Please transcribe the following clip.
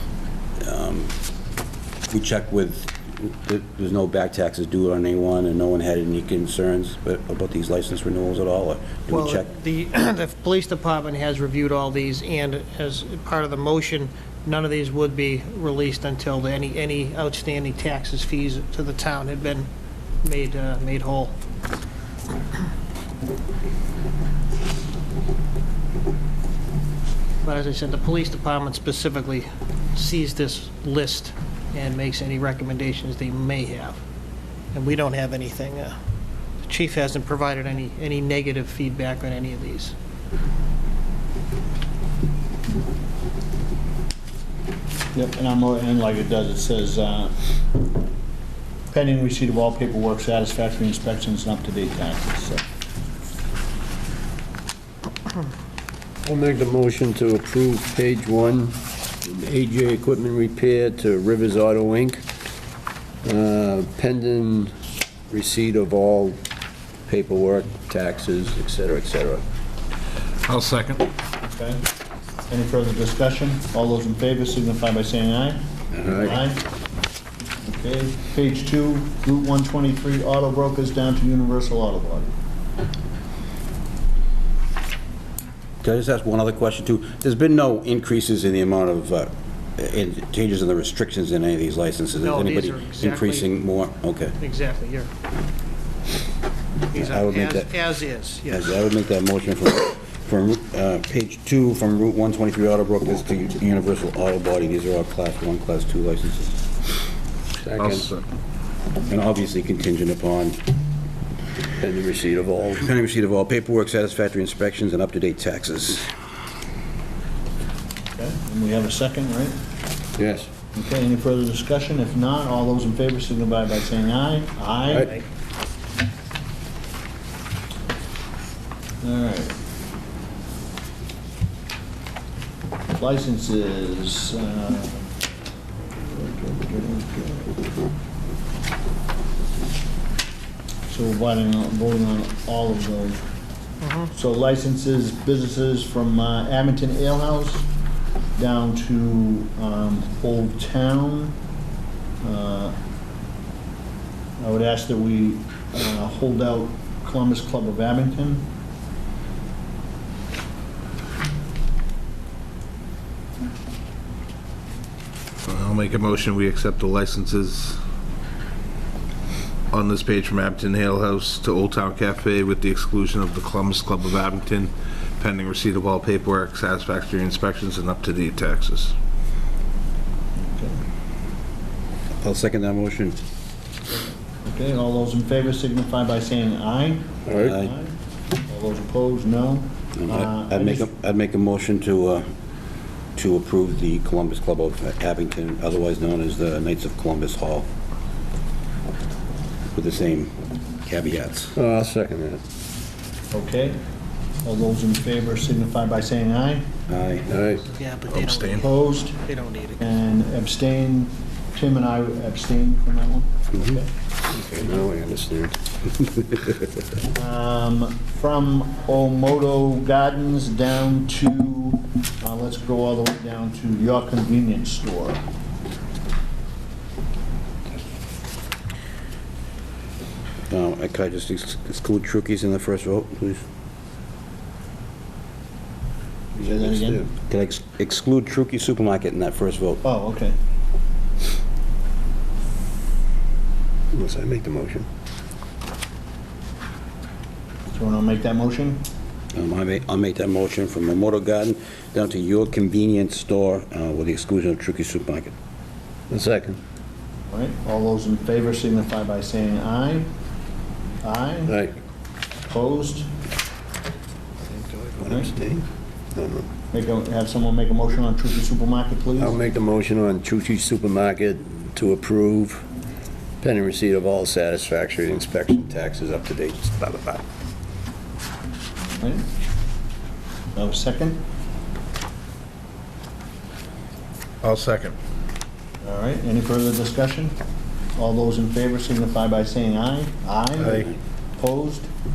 um, We checked with, th- there's no back taxes due on anyone, and no one had any concerns but- about these license renewals at all, or did we Well, check? the, the police department has reviewed all these, and as part of the motion, none of these would be released until any, any outstanding taxes, fees to the town had been made, uh, made whole. But as I said, the police department specifically sees this list and makes any recommendations they may have. And we don't have anything, uh, the chief hasn't provided any, any negative feedback on any of these. Yep, and I'm, and like it does, it says, uh, pending receipt of all paperwork, satisfactory inspections, and up-to-date taxes, so. I'll make the motion to approve page one, AJ Equipment Repair to Rivers Auto Inc., Uh, pending receipt of all paperwork, taxes, et cetera, et cetera. I'll second. Okay. Any further discussion? All those in favor signify by saying aye. Aye. Okay, page two, Route 123, auto brokers down to Universal Auto Body. Can I just ask one other question, too? There's been no increases in the amount of, uh, in changes in the restrictions in any of these licenses? No, Is these anybody are exactly- Increasing more? Okay. Exactly, here. These I are would make as, that- as is, Yes, yes. I would make that motion from, from uh, page two, from Route 123 Auto Brokers to Universal Auto Body. These are all Class 1, Class 2 licenses, I'll Second, second. and obviously contingent upon pending receipt of all. pending receipt of all paperwork, satisfactory inspections, and up-to-date taxes. Okay, and we have a second, right? Yes. Okay, any further discussion? If not, all those in favor signify by saying aye. Aye. Aye. All right. Licenses. uh, So we're voting on, voting on all of those. So licenses, businesses from uh, Abington Ale House down to um, Old Town. Uh, I would ask that we uh, hold out Columbus Club of Abington. I'll make a motion, we accept the licenses on this page from Abington Ale House to Old Town Cafe with the exclusion of the Columbus Club of Abington, pending receipt of all paperwork, satisfactory inspections, and up-to-date taxes. I'll second that motion. Okay, all those in favor signify by saying aye. Aye. All those opposed, no. Uh, I I'd make, a just- would make a motion to, uh, to approve the Columbus Club of Abington, otherwise known as the Knights of Columbus Hall, with the same caveats. Oh, I'll second that. Okay, all those in favor signify by saying aye. Aye. All right, Yeah, but they don't, Abstain. need Opposed it. they don't need it. and abstain. Tim and I abstain from that one. Okay. okay, now I understand. Um, From Omoto Gardens down to, uh, let's go all the way down to your convenience store. Now, uh, I- could I just ex- exclude Trukey's in the first vote, please? Say that again? Could I ex- exclude Trukey Supermarket in that first vote? Oh, okay. Unless I make the motion. Someone want to make that motion? Um, I ma- I'll make that motion from Memorial Garden down to your convenience store uh, with the exclusion of Trukey Supermarket. A second. All right, all those in favor signify by saying aye. All Aye, right. opposed? Want to abstain? No, no. Make a, have someone make a motion on Trooper Supermarket, please? I'll make the motion on Chuchi Supermarket to approve pending receipt of all satisfactory inspection taxes up to date, blah, blah, blah. Right. Have a second? I'll second. All right, any further discussion? All those in favor signify by saying aye. Aye, opposed,